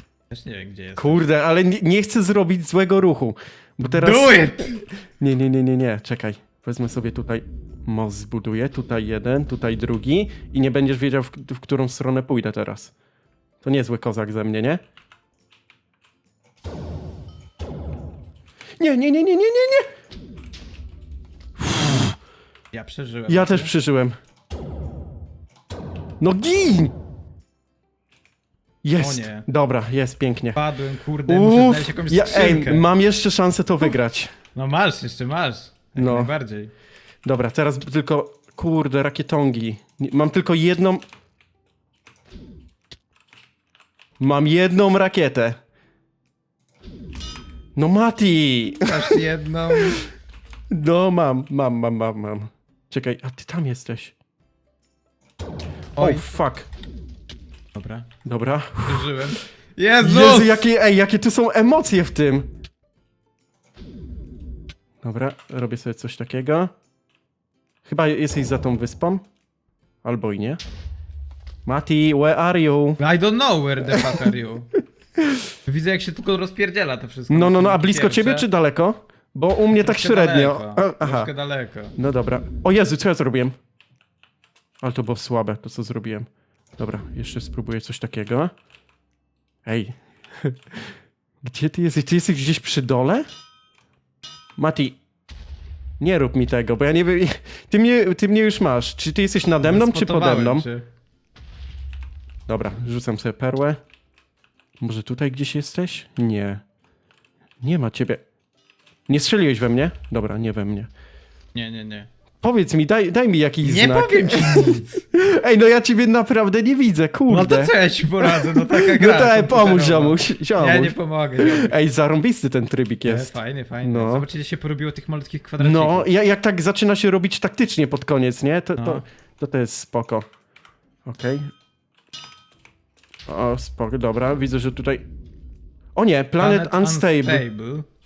Też nie wiem, gdzie jest. Kurde, ale nie, nie chcę zrobić złego ruchu. Bo teraz. Do it! Nie, nie, nie, nie, nie, czekaj. Wezmę sobie tutaj most zbuduję, tutaj jeden, tutaj drugi i nie będziesz wiedział, w, w którą stronę pójdę teraz. To niezły kozak ze mnie, nie? Nie, nie, nie, nie, nie, nie, nie! Ja przeżyłem. Ja też przeżyłem. No gin! Jest! O nie. Dobra, jest, pięknie. Padłem, kurde, muszę znaleźć jakąś ja, skrzynkę. ej, mam jeszcze szansę to wygrać. No masz, jeszcze masz. Jak No. najbardziej. Dobra, teraz tylko, kurde, rakietongi. Mam tylko jedną... Mam jedną rakietę. No Mati! Masz jedną. No mam, mam, mam, mam, mam. Czekaj, a ty tam jesteś. Oj. Oh, fuck. Dobra, Dobra. przeżyłem. Jezus! Jezu, jakie, ej, jakie tu są emocje w tym. Dobra, robię sobie coś takiego. Chyba jesteś za tą wyspą. Albo i nie. Mati, where are you? I don't know where the fuck are you. Widzę, jak się tylko rozpierdziela to wszystko. No, no, no, a blisko ciebie czy daleko? Bo u mnie tak średnio. Daleko, Aha, Troszkę daleko. no dobra. O Jezu, co ja zrobiłem? Ale to było słabe, to co zrobiłem. Dobra, jeszcze spróbuję coś takiego. Ej. Gdzie ty jesteś? Ty jesteś gdzieś przy dole? Mati, nie rób mi tego, bo ja nie wiem. Ty mnie, ty mnie już masz. Czy ty jesteś nade mną, czy pode mną? cię. Dobra, rzucam sobie perłę. Może tutaj gdzieś jesteś? Nie. Nie ma ciebie. Nie strzeliłeś we mnie? Dobra, nie we mnie. Nie, nie, nie. Powiedz mi, daj, daj mi jakiś Nie znak. powiem ci nic. Ej, no ja ciebie naprawdę nie widzę, kurde. No to co ja ci poradzę, no taka No gra to ej, pomóż, komputerowa. ziomuś, ziomuś. Ja nie pomogę. ziomuś. Ej, zarąbisty ten trybik Nie, jest. Fajny, fajny. No. Zobaczcie, się porobiło tych malutkich kwadracików. No, ja, jak tak zaczyna się robić taktycznie pod koniec, nie? To, to, No. to, to jest spoko. Okej. O, spoko, dobra, widzę, że tutaj... O nie, Planet, Unstable.